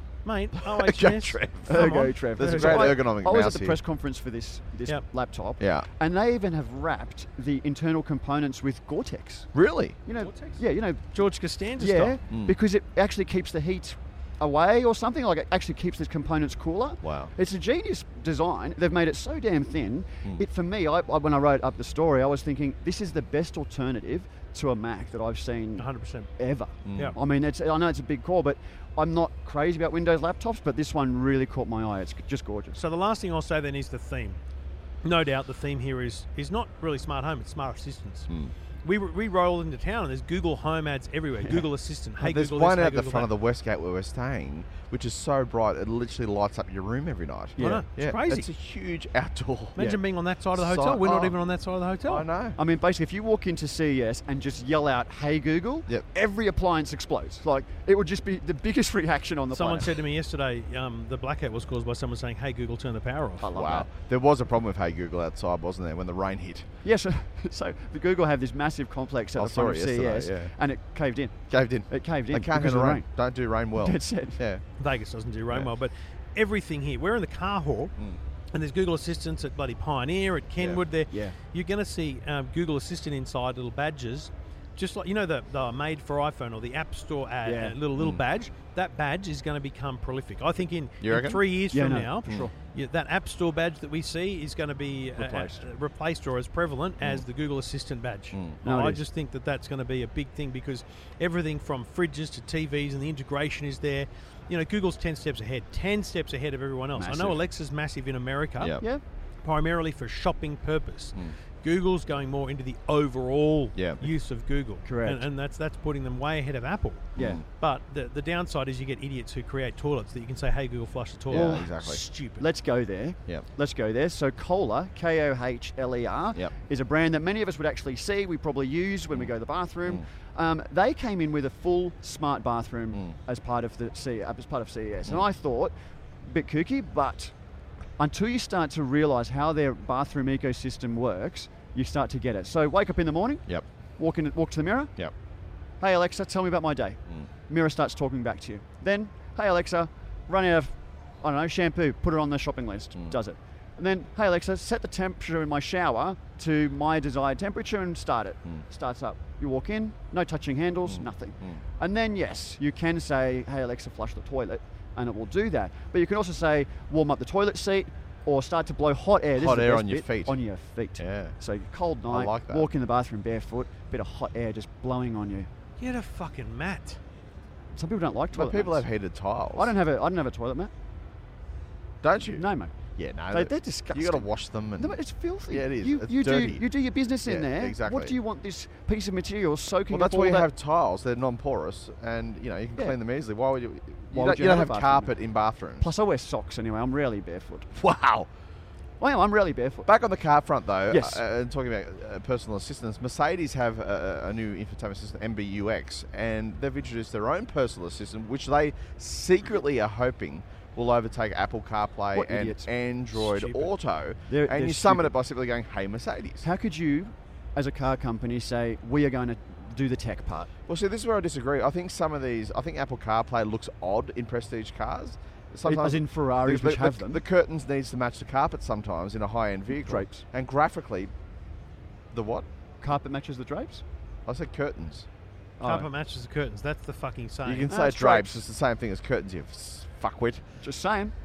mate. Ergo OHS. Trev. come on. Ergo Trev. There's a So great I- ergonomic I was mouse at the here. press conference for this this Yep. laptop. Yeah. And they even have wrapped the internal components with Gore-Tex. Really? You know, Gore-Tex? yeah, you know, George Costanza yeah, Mm. style. because it actually keeps the heat away or something. Like it actually keeps these components cooler. Wow. It's a genius design. They've made it so damn thin. Mm. It for me, I, I, when I wrote up the story, I was thinking this is the best alternative to a Mac that I've seen 100%. ever. Yeah. I mean, it's, I know it's a big call, but I'm not crazy about Windows laptops, but this one really caught my eye. It's just gorgeous. So the last thing I'll say then is the theme. No doubt the theme here is is not really smart home, it's smart assistance. Hmm. We, were- we roll into town and there's Google Home ads everywhere. Google Assistant. Hey, there's Google one this, hey, out the Google front of that. the Westgate where we're staying, which is so bright it literally lights up your room every night. I know, it's crazy. It's a huge outdoor. Imagine being on that side of the hotel. Side- We're not oh. even on that side of the hotel. I know. I mean, basically, if you walk into CES and just yell out, "Hey Google," Yep. every appliance explodes. Like it would just be the biggest reaction on the Someone planet. said to me yesterday, um, the blackout was caused by someone saying, "Hey Google, turn the power off." I love wow. that. There was a problem with Hey Google outside, wasn't there, when the rain hit? Yes, so the Google have this massive complex at Oh, I the saw front of it yesterday, CES, yeah. and it caved in. Caved in. It caved in They can't because handle of the rain. rain. Don't do rain well. That's it. Yeah. Vegas doesn't do rain Yeah. well, but everything here. We're in the car hall, and there's Google Assistants at bloody Pioneer, at Kenwood. There, Hmm. Yeah. you're going to see um, Google Assistant inside little badges, just like you know the, the made for iPhone or the App Store ad, Yeah. Hmm. uh, little little badge. That badge is going to become prolific. I think in, You in reckon? three years Yeah, from no, now, for sure. yeah, that App Store badge that we see is going to be uh, Replaced. Hmm. uh, replaced or as prevalent as the Google Assistant badge. No, I it is. just think that that's going to be a big thing because everything from fridges to TVs and the integration is there. You know, Google's 10 steps ahead, 10 steps ahead of everyone else. I know Massive. Alexa's massive in America, Yeah. Yeah, primarily for shopping purpose. Mm. Google's going more into the overall Yeah. use of Google. Correct. And, and that's that's putting them way ahead of Apple. yeah. But the, the downside is you get idiots who create toilets that you can say, hey, Google, flush the toilet. Yeah, exactly. Stupid. Let's go there. Yep. Let's go there. So Kohler, K O H L E R, Yep. is a brand that many of us would actually see. We probably use when we go to the bathroom. Mm. Um, they came in with a full smart bathroom as part of the C- uh, as part of CES, and I thought a bit kooky, but until you start to realise how their bathroom ecosystem works, you start to get it. So wake up in the morning. Yep. Walk in, walk to the mirror. Yep. Hey Alexa, tell me about my day. Hmm. Mirror starts talking back to you. Then, hey Alexa, run out of, I don't know, shampoo, put it on the shopping list. Hmm. Does it. And then, hey Alexa, set the temperature in my shower to my desired temperature and start it. Hmm. Starts up. You walk in, no touching handles, nothing. And then, yes, you can say, hey Alexa, flush the toilet, and it will do that. But you can also say, warm up the toilet seat. Or start to blow hot air. This is Hot the air best on your bit, feet. On your feet. Yeah. So cold night. like that. Walk in the bathroom barefoot. Bit of hot air just blowing on you. Get a fucking mat. Some people don't like But toilet. people have mats. heated tiles. I don't have a. I don't have a toilet mat. Don't you? No, mate. Yeah, no. They- but they're You got to disgusting. wash them. And No, but it's filthy. Yeah, it is. You, It's you dirty. do you do your business in Yeah, there. exactly. What do you want this piece of material soaking well, that's up all why you that? have tiles. They're non-porous, and you know you can Yeah. clean them easily. Why would you? You, Why don't, would you you don't have have a bathroom? carpet in bathrooms. Plus, I wear socks anyway. I'm rarely barefoot. wow. I am. I'm rarely barefoot. Back on the car front, though, Yes. uh, and talking about uh, personal assistants, Mercedes have a, a new infotainment system, MBUX, and they've introduced their own personal assistant, which they secretly are hoping will overtake Apple CarPlay What and idiots. Android Stupid. Auto. They're- and they're you summon stupid. it by simply going, "Hey, Mercedes." How could you, as a car company, say we are going to do the tech part? Well, see, this is where I disagree. I think some of these, I think Apple CarPlay looks odd in prestige cars. As in Ferraris, the, which the- have the- them. The curtains needs to match the carpet sometimes in a high-end vehicle. Drapes. And graphically, the what? Carpet matches the drapes. I said curtains. Carpet Oh, matches the curtains. That's the fucking saying. You can Ah, say it's drapes. drapes. It's the same thing as curtains. You s- fuckwit. just saying.